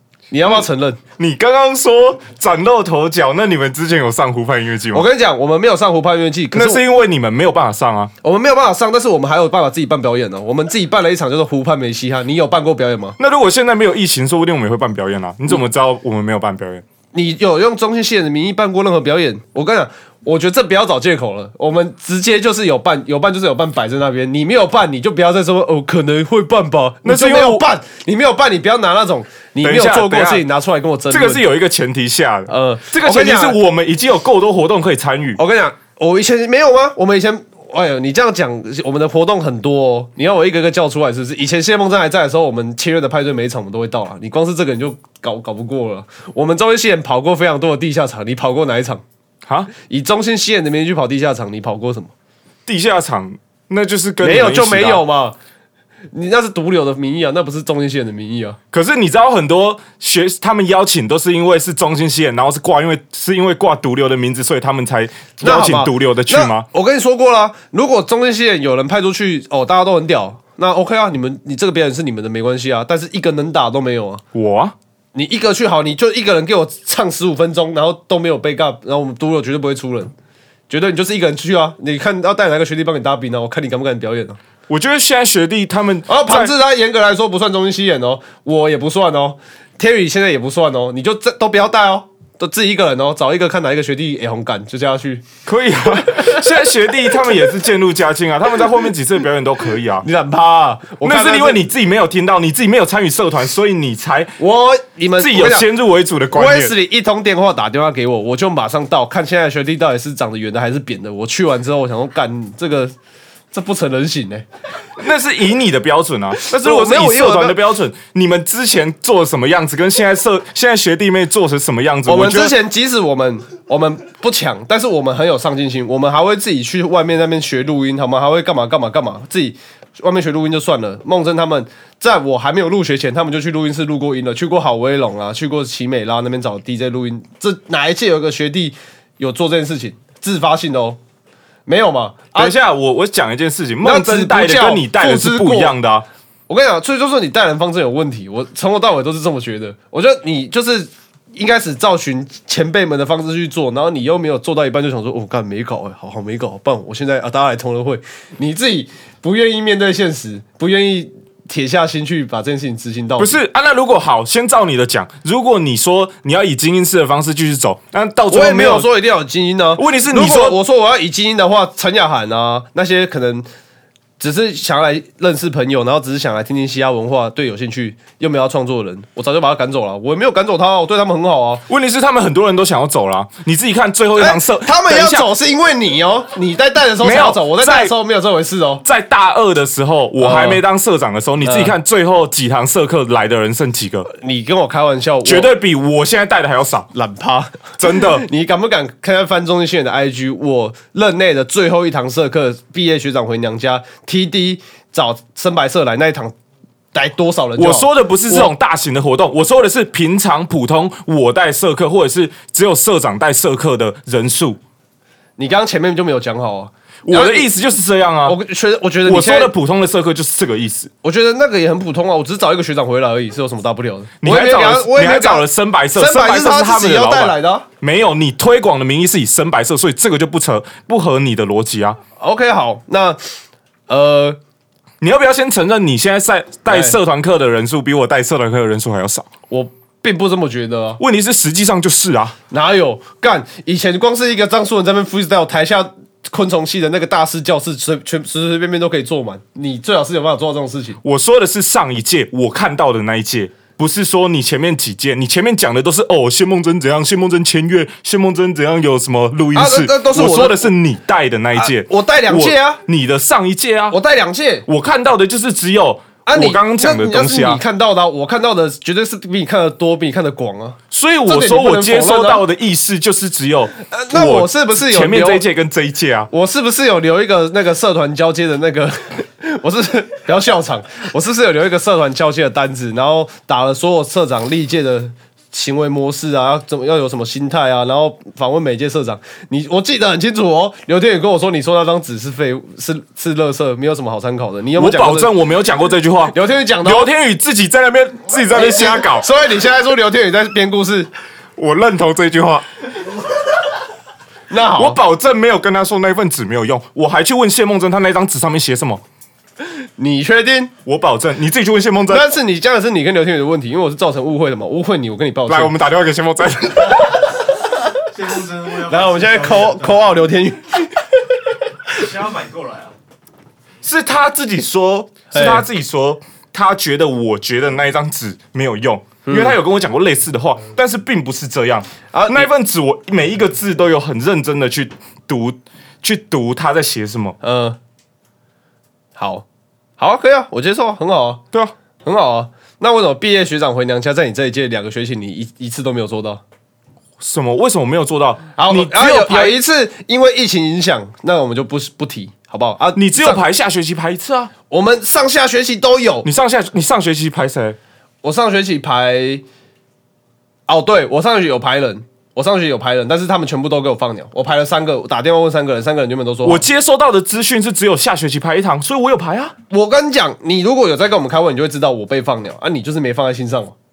你要不要承认？你刚刚说崭露头角，那你们之前有上湖畔音乐季吗我？跟你讲，我们没有上湖畔音乐季，可那是是因为你们没有办法上啊。我们没有办法上，但是我们还有办法自己办表演呢、我们自己办了一场叫做湖畔梅西哈，你有办过表演吗？那如果现在没有疫情，说不定我们也会办表演啊。你怎么知道我们没有办表演？你有用中心线的名义办过任何表演？我跟你讲，我觉得这不要找借口了，我们直接就是有办，有办就是有办摆在那边。你没有办，你就不要再说哦，可能会办吧。那那是是因为没我有办，你没有办，你不要拿那种你没有等一下做过的事等一情拿出来跟我争这论。个是有一个前提下的，呃这个我跟前你提是讲我们已经有够多活动可以参与。我跟你讲，我以前没有吗？我们以前。哎呦，你这样讲，我们的活动很多哦，你要我一个个叫出来是不是？以前谢梦真还在的时候，我们七月的派对每一场我们都会到啊。你光是这个你就搞搞不过了。我们中心线跑过非常多的地下场，你跑过哪一场？啊，以中心西演的名义去跑地下场，你跑过什么？地下场那就是跟你没有们一起就的啊没有。嘛。你那是毒瘤的名义啊，那不是中心线的名义啊。可是你知道很多学他们邀请都是因为是中心线，然后是挂因为是因为挂毒瘤的名字，所以他们才那邀好请吧毒瘤的去吗？？那我跟你说过啦，如果中心线有人派出去，哦，大家都很屌，那 OK 啊，你们你这个表演是你们的没关系啊，但是一个能打都没有啊。我啊你一个去好，你就一个人给我唱十五分钟，然后都没有被告，然后我们毒瘤绝对不会出人，绝对你就是一个人去啊。你看要带哪个学弟帮你搭兵啊？我看你敢不敢表演啊？我觉得现在学弟他们然后庞在 志他严格来说不算中心西演哦，我也不算哦，天宇现在也不算哦，你就这都不要带哦，都自己一个人哦，找一个看哪一个学弟也红感，就叫他去。可以啊。现在学弟他们也是渐入佳境啊，他们在后面几次的表演都可以啊。你懒趴、啊，我那看是他因为你自己没有听到，你自己没有参与社团，所以你才我你们自己呃有我跟你讲先入为主的观我也念是。你一通电话打电话给我，我就马上到，看现在的学弟到底是长得圆的还是扁的。我去完之后，我想说，干这个这不成人形呢、欸那是以你的标 准啊，但是我是我没以有社团的标准，你们之前做什么样子，跟现在社现在学弟妹做成什么样子，我们觉得之前即使我们我们不抢，但是我们很有上进心，我们还会自己去外面那边学录音，好吗？还会干嘛干嘛干嘛，自己外面学录音就算了。梦真他们在我还没有入学前，他们就去录音室录过音了，去过好威龙啊，去过奇美拉那边找 DJ 录音。这哪一届有个学弟有做这件事情，自发性的哦？没有嘛？啊等一下，我我讲一件事情，那梦只真带的不叫跟你带的付之是不一样的、啊。我跟你讲，所以就说你待人方针有问题，我从头到尾都是这么觉得。我觉得你就是一开始照循前辈们的方式去做，然后你又没有做到一半就想说，我、哦、干没搞哎、好好没搞，棒！我现在啊，大家来同乐会，你自己不愿意面对现实，不愿意铁下心去把这件事情执行到底，不是啊，那如果好，先照你的讲，如果你说你要以精英式的方式继续走，那到最我后也没有说一定要有精英呢、啊。问题是如你果说我说我要以精英的话，陈雅涵啊，那些可能只是想来认识朋友，然后只是想来听听嘻哈文化，对有兴趣又没有要创作的人，我早就把他赶走了。我也没有赶走他啊，我对他们很好啊。问题是他们很多人都想要走了啊、你自己看最后一场社，哎他们要等一下走是因为你哦，你在带的时候没才有要走，我在带在的时候没有这回事哦。在大二的时候，我还没当社长的时候，你自己看最后几堂社课来的人剩几个，你跟我开玩笑，我绝对比我现在带的还要少，懒趴。真的。 你敢不敢看看翻中心线的 IG？我任内的最后一堂社课，毕业学长回娘家，TD 找深白色来那一堂，来多少人就好？我说的不是这我种大型的活动，我说的是平常普通我带社课，或者是只有社长带社课的人数。你刚刚前面就没有讲好啊。我的意思，思就是这样啊。我觉得我觉得我你现在说的，普通的社课就是这个意思。我觉得那个也很普通啊。我只是找一个学长回来而已，是有什么大不了的？你我也还没有找给他了，我也你没有给还他找了深白社，深白白是社他是他自己们的要老带板来的啊。没有，你推广的名义是以深白社，所以这个就不成不合你的逻辑啊。 OK，好，那呃，你要不要先承认你现在在带哎社团课的人数比我带社团课的人数还要少？我并不这么觉得啊。问题是实际上就是啊，哪有干？以前光是一个张书文在那边 freestyle，台下昆虫系的那个大师教室，随全随随便便都可以坐满。你最好是有办法做到这种事情。我说的是上一届我看到的那一届。不是说你前面几届，你前面讲的都是哦，谢梦真怎样，谢梦真签约，谢梦真怎样有什么录音啊室，那那都是我我的说的是你带的那一届，啊我带两届啊我你的上一届啊，我带两届。我看到的就是只有啊你，我刚刚讲的那东西那是啊你，看到的啊、我看到的绝对是比你看的多，比你看的广啊。所以我说我接收到的意识就是只有那我是不是有前面留这一届跟这一届啊？我是不是有留一个那个社团交接的那个？ 我是不要笑场，我是不是有留一个社团交接的单子，然后打了所有社长历届的行为模式啊，要怎么要有什么心态啊，然后访问每届社长。你我记得很清楚哦，刘天宇跟我说，你说那张纸是废物，是是垃圾，没有什么好参考的。你有没我有讲过保这？证我没有讲过这句话。刘天宇讲的哦。刘天宇自己在那哎边自己在那边瞎搞，所以你现在说刘天宇在编故事，我认同这句话。那好，我保证没有跟他说那份纸没有用，我还去问谢梦真他那张纸上面写什么。你确定？我保证你自己去问谢梦真。但是你这样是你跟刘天宇的问题，因为我是造成误会的嘛，误会你，我跟你抱歉。来，我们打电话给谢 梦真。谢公真，我要来，我们现在抠抠奥刘天宇。想要买过来啊！是他自己说，哎是他自己说，他觉得我觉得那一张纸没有用。因为他有跟我讲过类似的话，但是并不是这样。嗯啊啊，那一份纸我每一个字都有很认真的去读，去读他在写什么。嗯，好，好啊，可以啊，我接受啊，很好啊，对啊，很好啊。那为什么毕业学长回娘家，在你这一届两个学期，你一一次都没有做到？什么？为什么没有做到？好，你然只后有有有排，一次因为疫情影响，那我们就不不提，好不好啊？你只有上，排下学期排一次啊。我们上下学期都有你。上下你上学期排谁？我上学期排，哦，对我上学期有排人，我上学期有排人，但是他们全部都给我放鸟。我排了三个，我打电话问三个人，三个人原本都说好我接收到的资讯是只有下学期排一堂，所以我有排啊。我跟你讲，你如果有在跟我们开会，你就会知道我被放鸟啊，你就是没放在心上嘛。